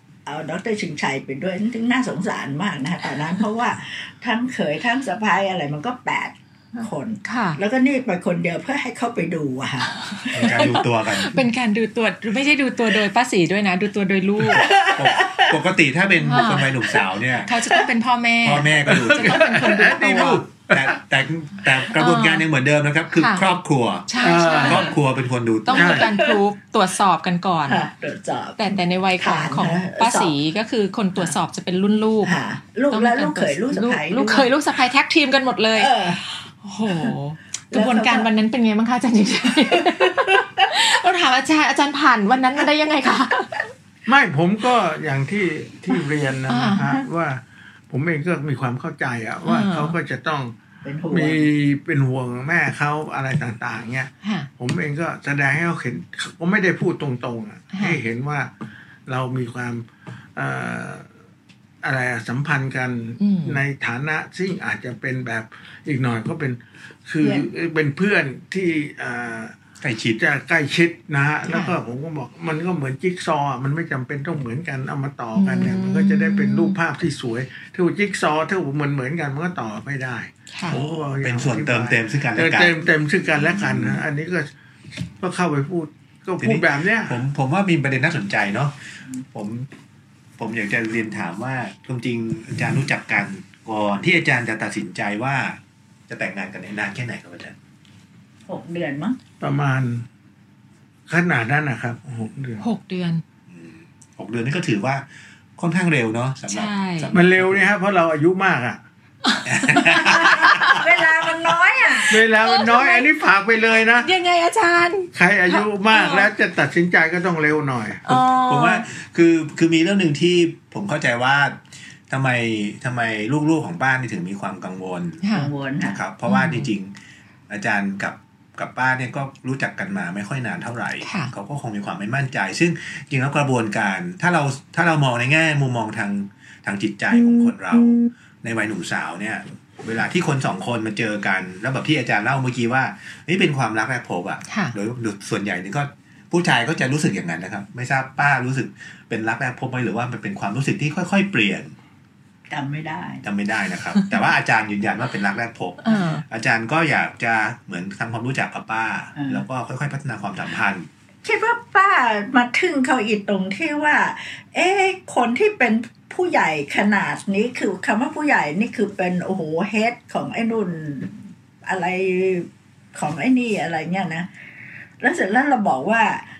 เอาดรชิงชัยไปด้วยซึ่งน่าสงสารมากนะคะตอนนั้น เพราะว่าทั้งเขยทั้งสะพ้ายอะไรมันก็แปดคน ค่ะ แล้วก็นี่ไปคนเดียวเพื่อให้เขาไปดูอะค่ะ เป็นการดูตัวกัน เป็นการดูตัวไม่ใช่ดูตัวโดยป้าสีด้วยนะ ดูตัวโดยลูก ปกปกติถ้าเป็น อ่า คนวัยหนุ่มสาวเนี่ย เขาจะต้องเป็นพ่อแม่ พ่อแม่ก็ดู จะต้องเป็นคนดู แต่ ตัว แต่แต่แต่กระบวนการยังเหมือนเดิมนะครับ คือ ค่ะ ครอบครัว ใช่ใช่ ครอบครัวเป็นคนดู ต้องมีการพรูฟตรวจสอบกันก่อน ค่ะตรวจสอบ แต่แต่ในวัยของ ผ่านนะ ของป้า สอบ สีก็คือคนตรวจสอบจะเป็นรุ่นลูก ค่ะลูก ต้องและมีาร ลูกเขย ตร ลู ว ก จ สะ ลูก ใภ้ ลูกเคยลูกสะใภ้แท็กทีมกันหมดเลย เออ โอ้โหกแล้ว ระบวนการ เขาก็ วันนั้นเป็นไงบ้างคะอาจารย์ยิ่งชัย เราถามอาจารย์อาจารย์ผ่านวันนั้นมาได้ยังไงคะ ไม่ผมก็อย่างที่ที่เรียนนะ อ่า ฮะว่าผมเองก็มีความเข้าใจอะว่า อ่า เขาก็จะต้อง เป็นห่วง มีเป็นห่วงแม่เขาอะไรต่างๆเนี่ย ค่ะ ผมเองก็แสดงให้เขาเห็นก็ไม่ได้พูดตรงๆอะ ค่ะ ให้เห็นว่าเรามีความเอ่ออะไรอะสัมพันธ์กัน อืม ในฐานะซึ่งอาจจะเป็นแบบอีกหน่อยก็เป็นคือเป็นเพื่อนที่เอ่อ ใกล้ชิด จะใกล้ชิดนะฮะแล้วก็ผมก็บอกมันก็เหมือนจิ๊กซอว์อะมันไม่จำเป็นต้องเหมือนกันเอามาต่อกันเนี่ย อืม มันก็จะได้เป็นรูปภาพที่สวยถ้าจิ๊กซอว์ถ้าเหมือนเหมือนๆกันมันก็ต่อไม่ได้ ค่ะ โอ้อย่าง เป็นส่วนเติมเต็มซึ่งกัน เติ และ ม กัน เต็มเต็มซึ่งกันและกันนะอันนี้ก็ก็เข้าไปพูด ก็พูดแบบเนี้ย ผมผมว่ามีประเด็นน่าสนใจเนาะผมผมอยากจะเรียนถามว่าความจริงอาจารย์รู้จักกันก่อนที่อาจารย์จะตัดสินใจว่า จะแต่งงานกันเนยนานแค่ไหนครับอาจารย์ หกเดือนมั้ง ประมาณขนาดนั้นนะครับหกเดือน หกเดือน หกเดือนนี่ก็ถือว่าค่อนข้างเร็วเนาะสำหรับ ใช่ สำหบ มันเร็วเนี่ยฮะเพราะเราอายุมากอ่ะ เวลามันน้อยอ่ะ เวลามันน้อยอันนี้ฝากไปเลยนะ ยังไงอาจารย์ ใครอายุมากแล้วจะตัดสินใจก็ต้องเร็วหน่อย ผมผมว่าคือคือมีเรื่องหนึ่งที่ผมเข้าใจว่าทำไมทำไมลูกๆของบ้านนี่ถึงมีความกังวล ค่ะ กังวลค่ะ นะครับเพราะว่า อืม จริงๆ อาจารย์กับกับป้าเนี่ยก็รู้จักกันมาไม่ค่อยนานเท่าไหร่ ค่ะ เขาก็คงมีความไม่มั่นใจ ซึ่งจริงแล้วกระบวนการถ้าเราถ้าเรามองในแง่มุมมองทางทางจิตใจของคนเรา ในวัยหนุ่มสาวเนี่ย เวลาที่คนสองคนมาเจอกัน แล้วแบบที่อาจารย์เล่าเมื่อกี้ว่านี่เป็นความรักแรกพบอะ ค่ะ โดยโดยส่วนใหญ่นี่ก็ผู้ชายก็จะรู้สึกอย่างนั้นนะครับ ไม่ทราบป้ารู้สึกเป็นรักแรกพบไหมหรือว่ามันเป็นความรู้สึกที่ค่อย ๆ เปลี่ยน จำไม่ได้ จำไม่ได้นะครับ แต่ว่าอาจารย์ยืนยันว่าเป็นรักแรกพบ อ่า อาจารย์ก็อยากจะเหมือนทำความรู้จักกับป้า อืม แล้วก็ค่อยๆ พัฒนาความสัมพันธ์ คิดว่าป้ามาทึ่งเขาอีกตรงที่ว่า เอ๊ะคนที่เป็นผู้ใหญ่ขนาดนี้คือคำว่าผู้ใหญ่นี่คือเป็นโอ้โหเฮดของไอ้นุ่นอะไรของไอ้นี่อะไรเงี้ยนะ แล้วเสร็จแล้วเราบอกว่า